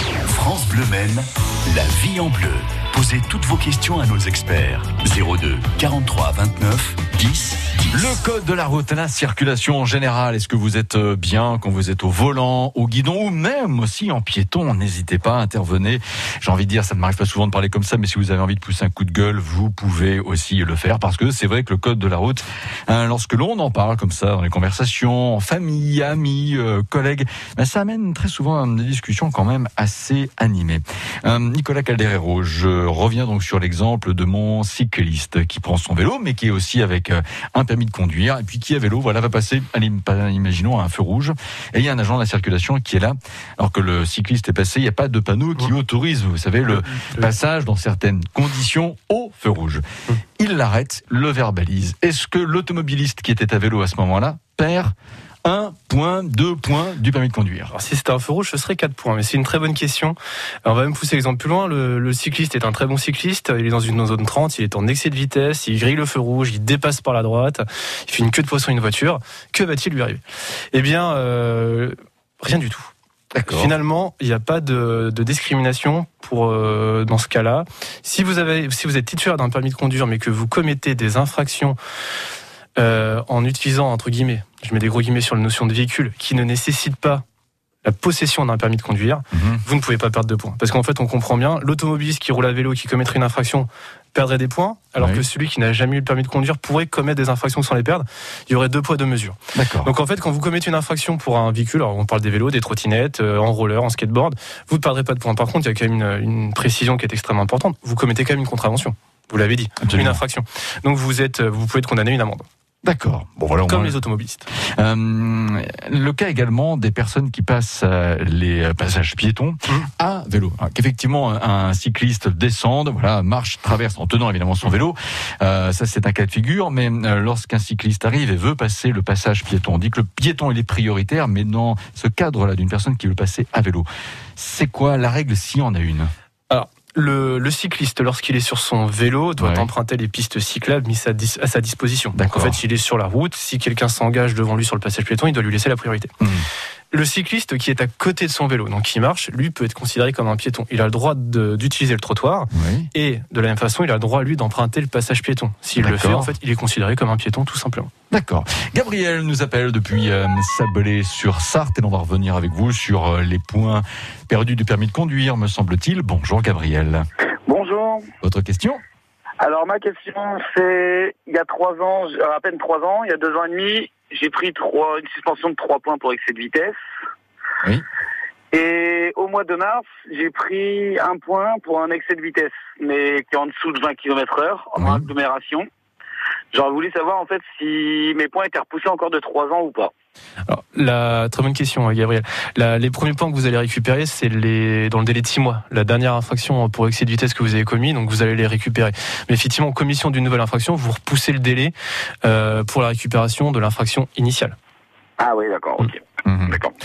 France Bleu la vie en bleu. Posez toutes vos questions à nos experts. 02 43 29 10 le code de la route, la circulation en général. Est-ce que vous êtes euh, bien quand vous êtes au volant, au guidon ou même aussi en piéton N'hésitez pas à intervenir. J'ai envie de dire, ça ne m'arrive pas souvent de parler comme ça, mais si vous avez envie de pousser un coup de gueule, vous pouvez aussi le faire parce que c'est vrai que le code de la route, hein, lorsque l'on en parle comme ça dans les conversations, en famille, amis, euh, collègues, ben, ça amène très souvent des discussions quand même assez animées. Euh, Nicolas Calderero, je reviens donc sur l'exemple de mon cycliste qui prend son vélo, mais qui est aussi avec un permis de conduire, et puis qui à vélo, voilà, va passer, allez, imaginons, à un feu rouge, et il y a un agent de la circulation qui est là, alors que le cycliste est passé, il n'y a pas de panneau qui autorise, vous savez, le passage dans certaines conditions au feu rouge. Il l'arrête, le verbalise. Est-ce que l'automobiliste qui était à vélo à ce moment-là perd un point, deux points du permis de conduire Alors, Si c'était un feu rouge, ce serait 4 points. Mais c'est une très bonne question. on va même pousser l'exemple plus loin. Le, cycliste est un très bon cycliste. Il est dans une zone 30, il est en excès de vitesse, il grille le feu rouge, il dépasse par la droite, il fait une queue de poisson une voiture. Que va-t-il lui arriver? Eh bien, euh, rien du tout. Finalement, il n'y a pas de, discrimination pour euh, dans ce cas-là. Si vous avez, si vous êtes titulaire d'un permis de conduire, mais que vous commettez des infractions euh, en utilisant entre guillemets je mets des gros guillemets sur la notion de véhicule, qui ne nécessite pas la possession d'un permis de conduire, mhm. vous ne pouvez pas perdre de points. Parce qu'en fait, on comprend bien, l'automobiliste qui roule à vélo, qui commettrait une infraction, perdrait des points, alors que celui qui n'a jamais eu le permis de conduire pourrait commettre des infractions sans les perdre. Il y aurait deux poids, deux mesures. Donc en fait, quand vous commettez une infraction pour un véhicule, alors on parle des vélos, des trottinettes, euh, en roller, en skateboard, vous ne perdrez pas de points. Par contre, il y a quand même une, une précision qui est extrêmement importante. Vous commettez quand même une contravention. Vous l'avez dit, une infraction. Donc vous êtes, vous pouvez être condamné à une amende. D'accord. Bon, voilà, Comme les automobilistes. Euh, le cas également des personnes qui passent euh, les passages piétons mmh. à vélo. Qu'effectivement, un cycliste descende, voilà, marche, traverse en tenant évidemment son vélo. Euh, ça, c'est un cas de figure. Mais euh, lorsqu'un cycliste arrive et veut passer le passage piéton, on dit que le piéton il est prioritaire, mais dans ce cadre-là d'une personne qui veut passer à vélo, c'est quoi la règle si on a une? Alors, le, cycliste, lorsqu'il est sur son vélo, doit emprunter les pistes cyclables mises à, sa disposition. en fait, s'il est sur la route, si quelqu'un s'engage devant lui sur le passage piéton, il doit lui laisser la priorité. Mmh. Le cycliste qui est à côté de son vélo, donc qui marche, lui peut être considéré comme un piéton. Il a le droit d'utiliser le trottoir et de la même façon, il a le droit lui d'emprunter le passage piéton. S'il le fait, en fait, il est considéré comme un piéton tout simplement. D'accord. Gabriel nous appelle depuis euh, Sablé sur Sarthe et on va revenir avec vous sur euh, les points perdus du permis de conduire, me semble-t-il. Bonjour Gabriel. Bonjour. Votre question? Alors ma question c'est il y a trois ans, à peine trois ans, il y a deux ans et demi, j'ai pris trois, une suspension de trois points pour excès de vitesse. Oui. Et au mois de mars, j'ai pris un point pour un excès de vitesse, mais qui est en dessous de 20 km heure, en agglomération. J'aurais voulu savoir en fait si mes points étaient repoussés encore de 3 ans ou pas. Alors, la très bonne question, hein, Gabriel. les premiers points que vous allez récupérer, c'est les dans le délai de 6 mois. La dernière infraction pour excès de vitesse que vous avez commis, donc vous allez les récupérer. Mais effectivement, en commission d'une nouvelle infraction, vous repoussez le délai euh, pour la récupération de l'infraction initiale. Ah oui, d'accord, ok. Mhm.